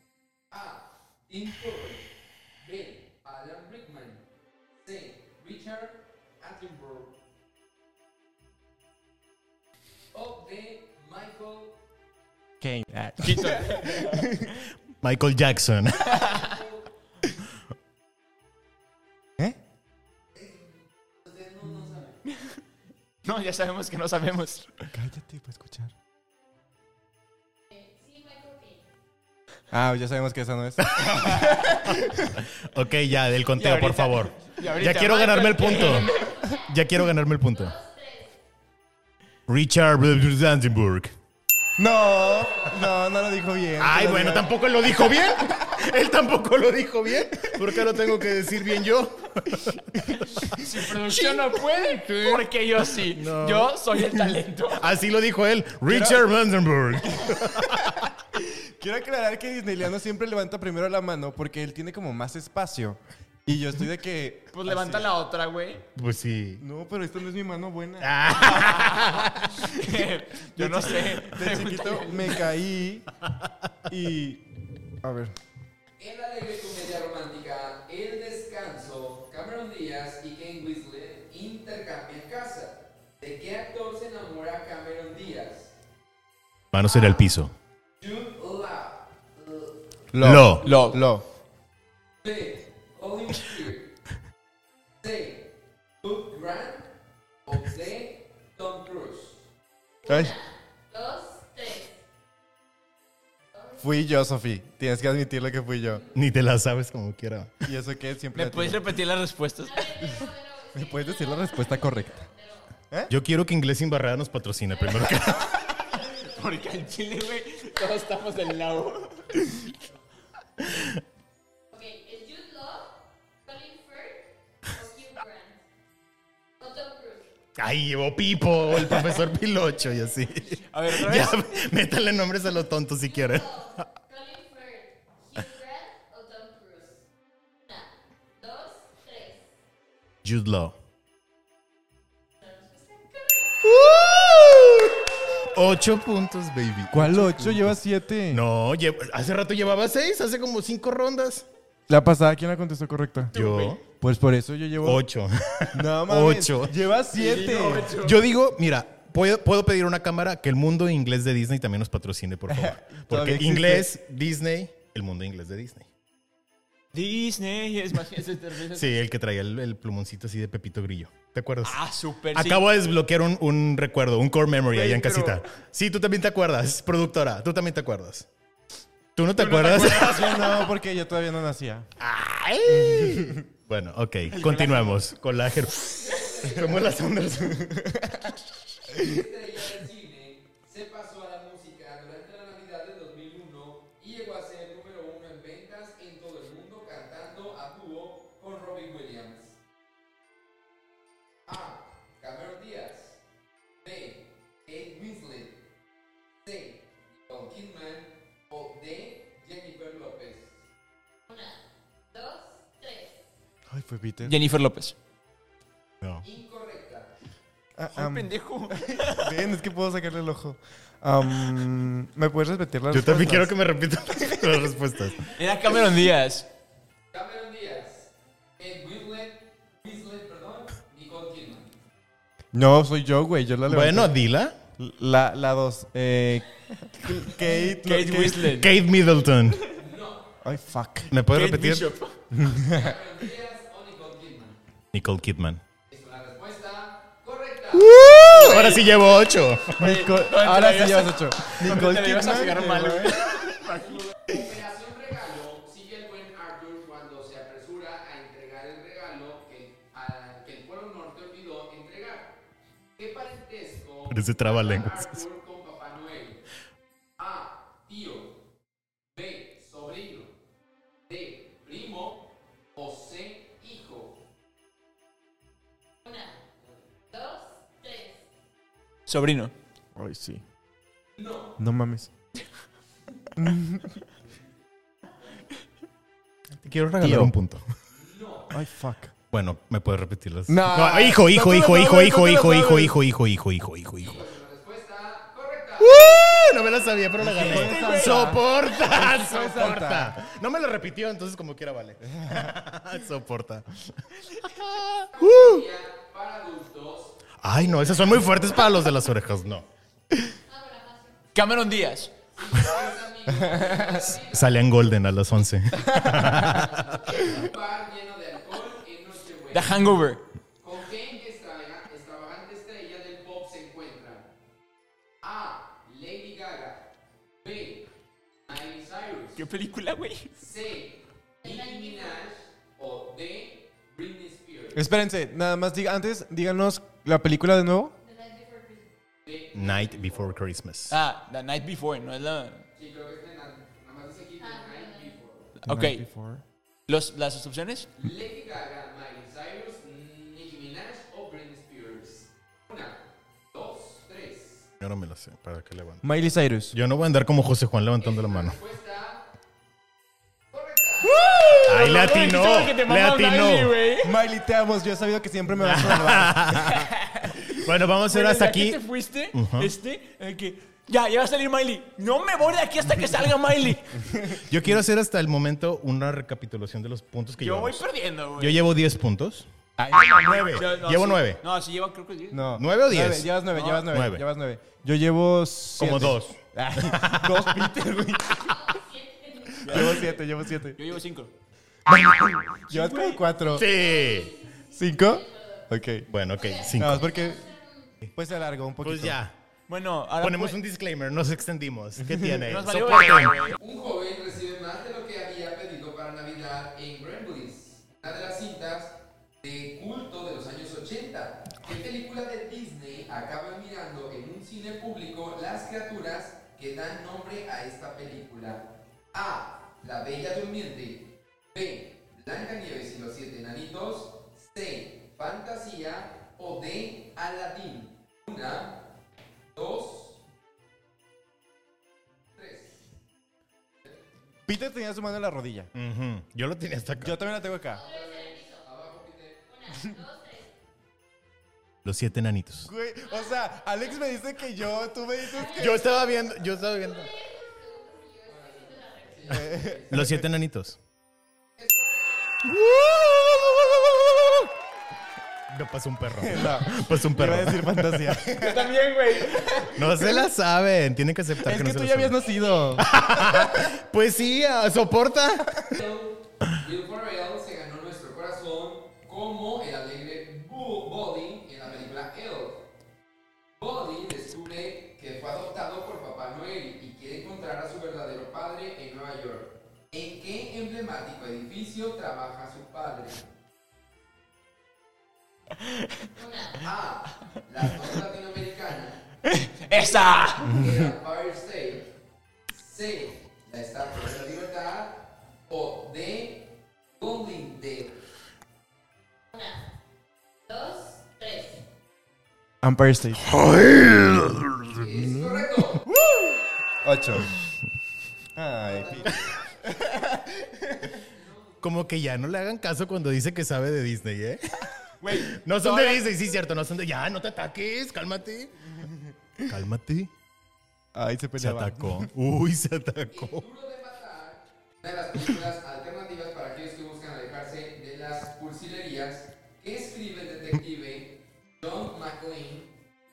A. Tim Curry. B. Alan Rickman. C. Richard Attenborough. O D. Michael Kane. quito. Michael Jackson. ¿Eh? No, ya sabemos que no sabemos. Cállate para escuchar. Ah, ya sabemos que esa no es. Ok, ya, del conteo, Y ahorita- por favor. y ahorita Ya quiero Michael ganarme el punto. Ya quiero ganarme el punto. Richard Brandenburg. No, no, no lo dijo bien. Ay, Pero bueno, no. tampoco lo dijo bien. Él tampoco lo dijo bien. ¿Por qué lo tengo que decir bien yo? Si producción no puede, porque yo sí. No. Yo soy el talento. Así lo dijo él. Richard Brandenburg. Quiero aclarar que Disneyliano siempre levanta primero la mano porque él tiene como más espacio. Y yo estoy de que. Pues levanta la otra, güey. Pues sí. No, pero esta no es mi mano buena. Yo no sé. De chiquito me caí y. A ver. En la alegre comedia romántica El Descanso, Cameron Díaz y Ken Whistler intercambian casa. qué actor se enamora a Cameron Díaz? Manos en el piso. Jude Law. Lo. Lo. Lo. B. Colin Shear. C. Hugh Grant. O D. Tom Cruise. Ay, Dos, tres. fui yo, Sofi. Tienes que admitirlo que fui yo. Ni te la sabes como quiera. ¿Y eso qué? Siempre. ¿Me la puedes tengo. repetir las respuestas? ¿Me puedes decir la respuesta correcta? Yo quiero que Inglés Sin Barrera nos patrocine primero que... Porque al chile, güey, todos estamos del lado. Ok, ¿es Jude Law, Colin Firth o Hugh Grant? O Tom Cruise. Ay, llevó Pipo, o el profesor Pilocho y así. A ver, otra Ya, vez. métanle nombres a los tontos si quieren. Law, Colin Firth, Hugh Grant o Tom Cruise. Una, dos, tres. Jude Law. ¡Uh! Ocho puntos, baby. ¿Cuál 8? Lleva 7. No, lle- hace rato llevaba seis, hace como cinco rondas. La pasada, ¿quién la contestó correcta? Yo, Pues por eso yo llevo. ocho. No mames. Ocho. Lleva 7. Yo digo, mira, puedo, puedo pedir una cámara que el mundo inglés de Disney también nos patrocine, por favor. Todavía Porque existe. inglés, Disney, el mundo inglés de Disney. Disney, es más, es de Sí, el que traía el, el plumoncito así de Pepito Grillo. ¿Te acuerdas? Ah, súper. sí. Acabo de desbloquear un, un recuerdo, un core memory Güey, allá en pero- casita. Sí, tú también te acuerdas, productora. Tú también te acuerdas. ¿Tú no te acuerdas? Yo no, porque yo todavía no nacía. Ay. bueno, ok. continuamos. Colágeno. Como las ondas. Esta estrella Este del cine se pasó a la música durante la Navidad del 2001 y llegó a ser número uno en ventas en todo el mundo cantando a dúo con Robbie Williams. A. Cameron Díaz. B. Kate Winslet. C. Nicole Kidman. O D. Jennifer López. Dos, tres. Ay, fue Peter. Jennifer López. No. Incorrecta. Ah, Ay, am, pendejo. ven, es que puedo sacarle el ojo. Am, ¿Me puedes repetir la Yo también quiero que me repitan las respuestas. Era Cameron Díaz. Cameron Díaz. Kate Winslet. Winslet, perdón. Nicole Kidman. No, soy yo, güey. Yo la levanté. Bueno, dila. La, la dos. Eh, Kate, Kate Winslet. Kate Middleton. Ay, fuck. ¿Me puedes Kate repetir? Bishop. Cameron Díaz o Nicole Kidman. Nicole Kidman. Es la respuesta correcta. ¡Uh! Ahora sí llevo ocho. Nico- no, ahora te la sí ibas llevas ocho. Te Nicole la ibas a pegar eh, Kidman, mal, güey. güey. Operación Regalo sigue el buen Arthur cuando se apresura a entregar el regalo que, a- que el Polo Norte olvidó entregar. ¿Qué parentesco Parece trabalenguas. Arthur con Papá Noel? A. Tío. B. Sobrino. D. Primo. O C. Hijo. Una, dos, tres. Sobrino. Ay, sí. No. No mames. Te quiero regalar Tío. un punto. Ay, fuck. Bueno, ¿me puedes repetir las? No, hijo, no hijo, hijo, te lo sabes, hijo, hijo, no te lo hijo, sabes. hijo, hijo, hijo, hijo, hijo, hijo, hijo. Respuesta correcta. Ah, No me la sabía, pero la gané. güey. Soporta, soporta. Santa. No me la repitió, entonces como quiera vale. Soporta. Día Para adultos. Ay, no, esas son muy fuertes para los de las orejas, no. Cameron Díaz. Salían Golden a las 11. Un bar lleno de alcohol en Nochebuena. The Hangover. ¿Con qué extrava- extravagante estrella del pop se encuentra? A. Lady Gaga. B. Miley Cyrus. ¿Qué película, güey? C. Nicki Minaj. O D. Britney Spears. Espérense, nada más diga, antes díganos la película de nuevo. Night Before Christmas. Ah, The Night Before, no es la. Sí, creo que es de na- nada más dice aquí The Night Before. Ok. Night Before. Los, ¿Las opciones? Lady Gaga, Miley Cyrus, Nicki Minaj o Britney Spears. Una, dos, tres. Yo no me la sé, para que levanto. Miley Cyrus. Yo no voy a andar como José Juan levantando la mano. Respuesta correcta. Ay, le atinó, Dijiste que te le mamaba Miley, atinó. güey. Miley, te amo. Yo he sabido que siempre me vas a salvar. Bueno, vamos a ir Pero hasta desde aquí. te fuiste? Este, eh, que ya, ya va a salir Miley. No me voy de aquí hasta que salga Miley. Yo quiero hacer hasta el momento una recapitulación de los puntos que Yo voy llevamos. perdiendo, Yo güey. llevo 10 puntos. Ay, no, nueve. No, no, Llevo sí. nueve. No, sí llevo, creo que diez. No. ¿Nueve o Nueve, diez? Llevas nueve, No. llevas nueve, Nueve. Llevas nueve. Yo llevo siete. Como dos. Ay, dos, Peter, güey. llevo siete, llevo siete. Yo llevo cinco. Llevas como cuatro. Sí. ¿Cinco? Ok. Bueno, ok, No, cinco. es porque. Pues se alargó un poquito. Pues ya. Bueno, ahora. Ponemos pues- un disclaimer, nos extendimos. ¿Qué tiene? Nos valió Soporten. verga, güey. Un joven recibe más de lo que había pedido para Navidad en Gremlins, una de las cintas de culto de los años 80. ¿Qué película de Disney acaban mirando en un cine público las criaturas que dan nombre a esta película? A. La Bella Durmiente. B. Blancanieves y los Siete Enanitos. C. Fantasía. O D. Aladdin. Una, dos, tres. Peter tenía su mano en la rodilla. Ujú, Yo lo tenía hasta acá. Yo también la tengo acá. Los siete nanitos. Güey, o sea, Alex me dice que yo, tú me dices que. Yo estaba viendo, yo estaba viendo. Los siete nanitos. No pasó un perro. No. Pasó un Te iba a perro. decir fantasía. Yo también, güey. No se la saben, tienen que aceptar es que que, no se tú la ya habías saben. nacido. Pues sí, ah, soporta. Will Ferrell se ganó nuestro corazón como el alegre Bo- Buddy en la película Elf. Buddy descubre que fue adoptado por Papá Noel y quiere encontrar a su verdadero padre en Nueva York. ¿En qué emblemático edificio trabaja su padre? A. Ah, La zona latinoamericana. ¡Esa! Era Fire State. C. La Estatua de la Libertad. O D. Golden Dead. Dos, tres. Empire State. Es correcto. Ocho. Ay, Peter. Como que ya no le hagan caso cuando dice que sabe de Disney, ¿eh? Güey. No son de Ahora- Disney, sí, cierto, no son de. Ya, no te ataques, cálmate. Cálmate. Ay, se Se peleaba. atacó. Uy, se atacó. Duro de matar. Una de las películas alternativas para aquellos que buscan alejarse de las cursilerías que escribe el detective John McLean